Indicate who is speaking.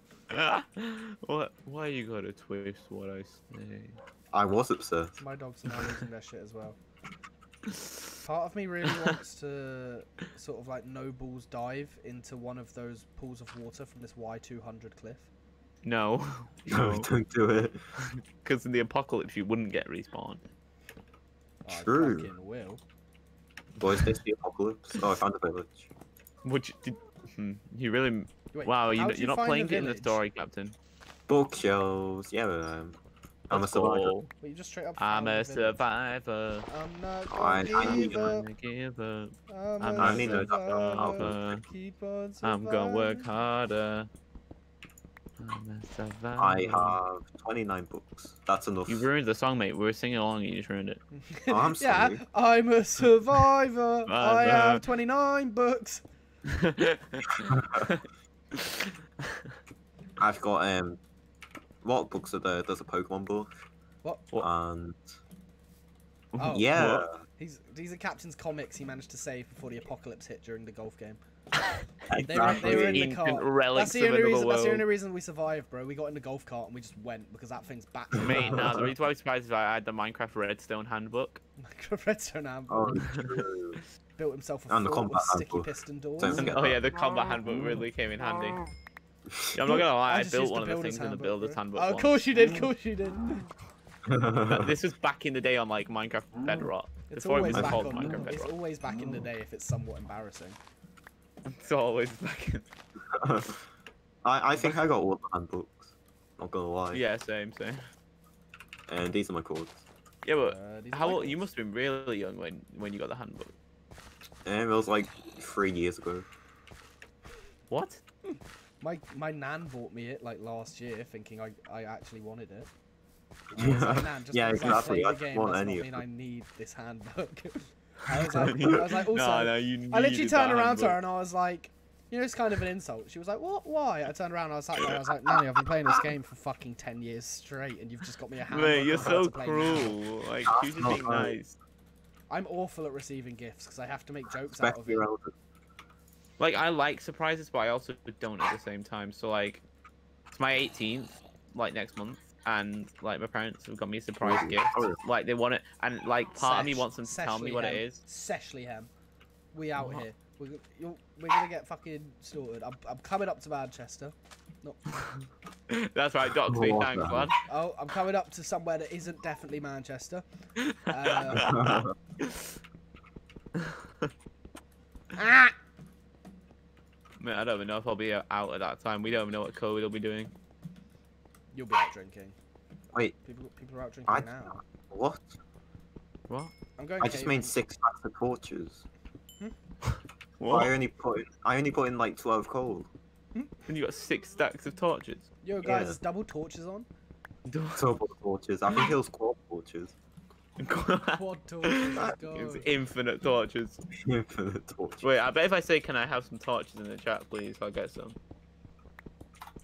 Speaker 1: what? Why you gotta twist what I say?
Speaker 2: I was upset.
Speaker 3: My dogs are now losing their shit as well. Part of me really wants to sort of like no balls dive into one of those pools of water from this Y200 cliff.
Speaker 1: No.
Speaker 2: No, don't do it.
Speaker 1: Because in the apocalypse, you wouldn't get respawned.
Speaker 3: I
Speaker 2: True.
Speaker 3: fucking will.
Speaker 2: Boys, this the apocalypse. Oh, I found a village.
Speaker 1: Which did. Hmm, you really.
Speaker 3: Wait,
Speaker 1: wow, you,
Speaker 3: how'd
Speaker 1: you're not playing it in the story, Captain.
Speaker 2: Bookshelves. Yeah, um, I'm a survivor.
Speaker 1: cool.
Speaker 3: Well, you just straight up.
Speaker 1: I'm a survivor.
Speaker 3: I'm not
Speaker 2: I-
Speaker 3: gonna
Speaker 2: I
Speaker 3: give
Speaker 2: need-
Speaker 3: up.
Speaker 1: Gonna give up.
Speaker 3: I'm,
Speaker 1: I'm
Speaker 3: a
Speaker 2: gonna
Speaker 3: survivor.
Speaker 1: survivor.
Speaker 3: Keep on
Speaker 1: I'm gonna work harder. I'm a survivor.
Speaker 2: I have 29 books. That's enough.
Speaker 1: You ruined the song, mate. We were singing along and you just ruined it.
Speaker 2: Oh, I'm
Speaker 3: yeah,
Speaker 2: sorry.
Speaker 3: I'm a survivor. I have 29 books.
Speaker 2: I've got um, what books are there? There's a Pokemon book.
Speaker 3: What?
Speaker 1: What?
Speaker 2: And
Speaker 3: Oh,
Speaker 2: yeah,
Speaker 3: He's these are Captain's comics he managed to save before the apocalypse hit during the golf game.
Speaker 2: Exactly.
Speaker 3: They were, they were in the
Speaker 1: Ancient
Speaker 3: cart.
Speaker 1: relics
Speaker 3: That's the
Speaker 1: of
Speaker 3: only
Speaker 1: another
Speaker 3: reason. That's the only reason we survived, bro. We got in the golf cart and we just went because that thing's back.
Speaker 1: Mate, nah, the reason why I was surprised is I had the Minecraft Redstone handbook.
Speaker 3: Minecraft Redstone Am
Speaker 2: Oh,
Speaker 3: built himself a
Speaker 2: And the
Speaker 3: fort with
Speaker 2: combat
Speaker 3: sticky
Speaker 2: handbook.
Speaker 3: piston doors.
Speaker 1: Oh yeah, the combat handbook really came in handy. Oh. Yeah, I'm not gonna lie, I,
Speaker 3: just
Speaker 1: built
Speaker 3: used
Speaker 1: one of the
Speaker 3: builder's
Speaker 1: things in the
Speaker 3: handbook,
Speaker 1: builder's
Speaker 3: bro.
Speaker 1: handbook.
Speaker 3: Oh, of course you did. Of course you did.
Speaker 1: But this was back in the day on like Minecraft Bedrock.
Speaker 3: It's
Speaker 1: Before it
Speaker 3: always
Speaker 1: was
Speaker 3: back
Speaker 1: called
Speaker 3: on.
Speaker 1: Minecraft
Speaker 3: It's always back in the oh. day if it's somewhat embarrassing.
Speaker 1: It's always back in.
Speaker 2: I, I think I got all the handbooks. Not gonna lie.
Speaker 1: Yeah, same, same.
Speaker 2: And these are my codes.
Speaker 1: Yeah, but
Speaker 3: Uh,
Speaker 1: how
Speaker 3: my
Speaker 1: old? You must have been really young when when you got the handbook.
Speaker 2: And it was like three years ago.
Speaker 1: What?
Speaker 3: My my nan bought me it like last year, thinking I I actually wanted it. I was like, Nan, just
Speaker 2: Yeah, exactly,
Speaker 3: I
Speaker 2: I
Speaker 3: play the
Speaker 2: don't
Speaker 3: game
Speaker 2: want
Speaker 3: does
Speaker 2: any of
Speaker 3: mean. I need this handbook. I was like, I was like, also,
Speaker 1: no, no, you
Speaker 3: I literally turned around to her and I was like, you know, it's kind of an insult. She was like, what? Why? I turned around and I was like, I was like, Nanny, I've been playing this game for fucking ten years straight, and you've just got me a hand.
Speaker 1: Mate, you're so
Speaker 3: to play
Speaker 1: cruel. Like,
Speaker 2: That's
Speaker 1: she was just being nice.
Speaker 3: I'm awful at receiving gifts because I have to make jokes out of it.
Speaker 2: your elders.
Speaker 1: Like, I like surprises, but I also don't at the same time. So, like, it's my 18th, like next month, and like my parents have got me a surprise
Speaker 2: Ooh,
Speaker 1: gift.
Speaker 2: oh,
Speaker 1: Like, they want it, and like part of me wants them to tell me what it
Speaker 3: Seshlyhem.
Speaker 1: is.
Speaker 3: Seshlyhem. We out
Speaker 1: What?
Speaker 3: here. We're, you're, we're gonna get fucking sorted. I'm, I'm coming up to Manchester.
Speaker 1: That's right, Doxy.
Speaker 2: Oh,
Speaker 1: Thanks,
Speaker 2: man.
Speaker 3: Oh, I'm coming up to somewhere that isn't definitely Manchester. Uh, ah!
Speaker 1: Mate, I don't even know if I'll be uh, out at that time. We don't even know what code we'll be doing.
Speaker 3: You'll be out drinking.
Speaker 2: Wait,
Speaker 3: People, people are out drinking
Speaker 2: I
Speaker 3: now.
Speaker 2: what?
Speaker 1: What?
Speaker 3: I'm going.
Speaker 2: I just
Speaker 3: caving.
Speaker 2: made six stacks of torches. Hmm? I
Speaker 1: What?
Speaker 2: only put in, I only put in like twelve coal. Hmm?
Speaker 1: And you got six stacks of torches.
Speaker 3: Yo, guys,
Speaker 2: Yeah.
Speaker 3: there's double torches on.
Speaker 2: Double torches. I think it was quad torches.
Speaker 3: Quad torches.
Speaker 1: It's infinite torches.
Speaker 2: Infinite torches.
Speaker 1: Wait, I bet if I say, "Can I have some torches in the chat, please?" I'll get some.